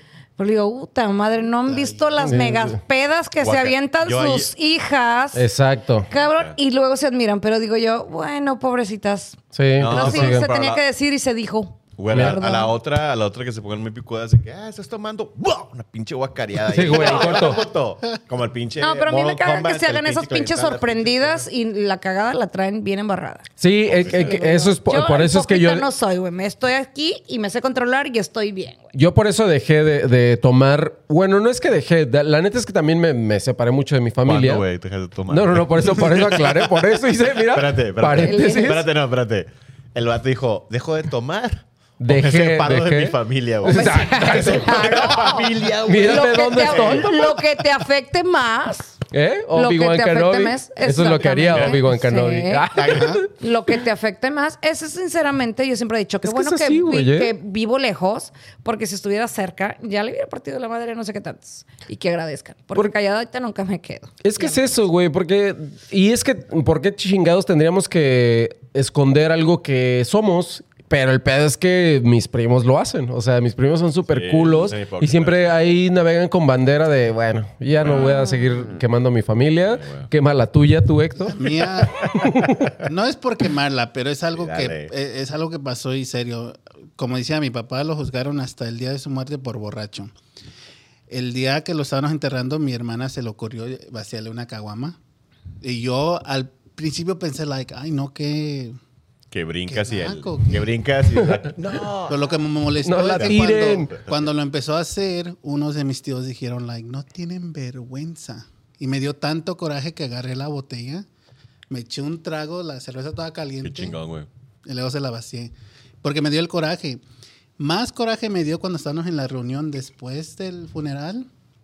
Pero digo, puta madre, no han visto las sí, megas sí. pedas que se Guaca- avientan yo ayer- sus hijas. Exacto. Cabrón, y luego se admiran, pero digo yo, bueno, pobrecitas. Sí. No, No, pues sí, oigan, se para tenía la- que decir y se dijo. Güey, a, la- Perdón. a la otra, a la otra que se pongan muy picudas, de que, ah, estás tomando ¡buah! una pinche guacareada. Sí, Y- güey, en corto. Como el pinche. No, pero a mí me Mortal caga que Kombat, se el hagan pinche esas pinches Clementine, sorprendidas y la cagada la traen bien embarrada. Sí, es que- que eso es por, Yo por eso es que yo. hipócrita no soy, güey. Me estoy aquí y me sé controlar y estoy bien, güey. Yo por eso dejé de, de tomar. Bueno, no es que dejé. da- La neta es que también me, me separé mucho de mi ¿Cuándo, familia. güey, te dejas de tomar? no, no, no, por eso, por eso aclaré, por eso hice, mira. Espérate, espérate. Paréntesis. Espérate, no, espérate. El vato dijo, dejo de tomar. o Dejé, me separo dejé. de mi familia, güey. Exacto. Me separo de la familia, güey. Mira, Lo Mírate que dónde te- estoy. Lo que te afecte más, ¿Eh? Lo que Obi-Wan te afecte Kenobi. más, Eso es lo que haría exactamente. Obi-Wan Kenobi. Sí. lo que te afecte más, ese sinceramente yo siempre he dicho que Es que bueno es que, así, vi- güey, ¿eh? que vivo lejos, porque si estuviera cerca ya le hubiera partido la madre no sé qué tantos y que agradezcan, porque Por- callada ahorita nunca me quedo. Es que es eso, güey, porque y es que ¿por qué chingados tendríamos que esconder algo que somos? Pero el pedo es que mis primos lo hacen. O sea, mis primos son súper Sí, culos son y hipócritas. siempre ahí navegan con bandera de, bueno, ya no voy a seguir quemando a mi Ah, familia. Quema la tuya, tú, Héctor. Mía, no es por quemarla, pero es algo Sí, que dale. eh, es algo que pasó y serio. Como decía mi papá, lo juzgaron hasta el día de su muerte por borracho. El día que lo estábamos enterrando, mi hermana se le ocurrió vaciarle una caguama. Y yo al principio pensé, like, ay, no, qué, Que brincas y el. naco, qué- Que brincas y. Pero lo que me molestó No la es que tiren. cuando, cuando lo empezó a hacer, unos de mis tíos dijeron, like, no tienen vergüenza. Y me dio tanto coraje que agarré la botella, me eché un trago, la cerveza toda Qué caliente. chingón, güey. Y luego se la vacié. Porque me dio el coraje. Más coraje me dio cuando estábamos en la reunión después del funeral,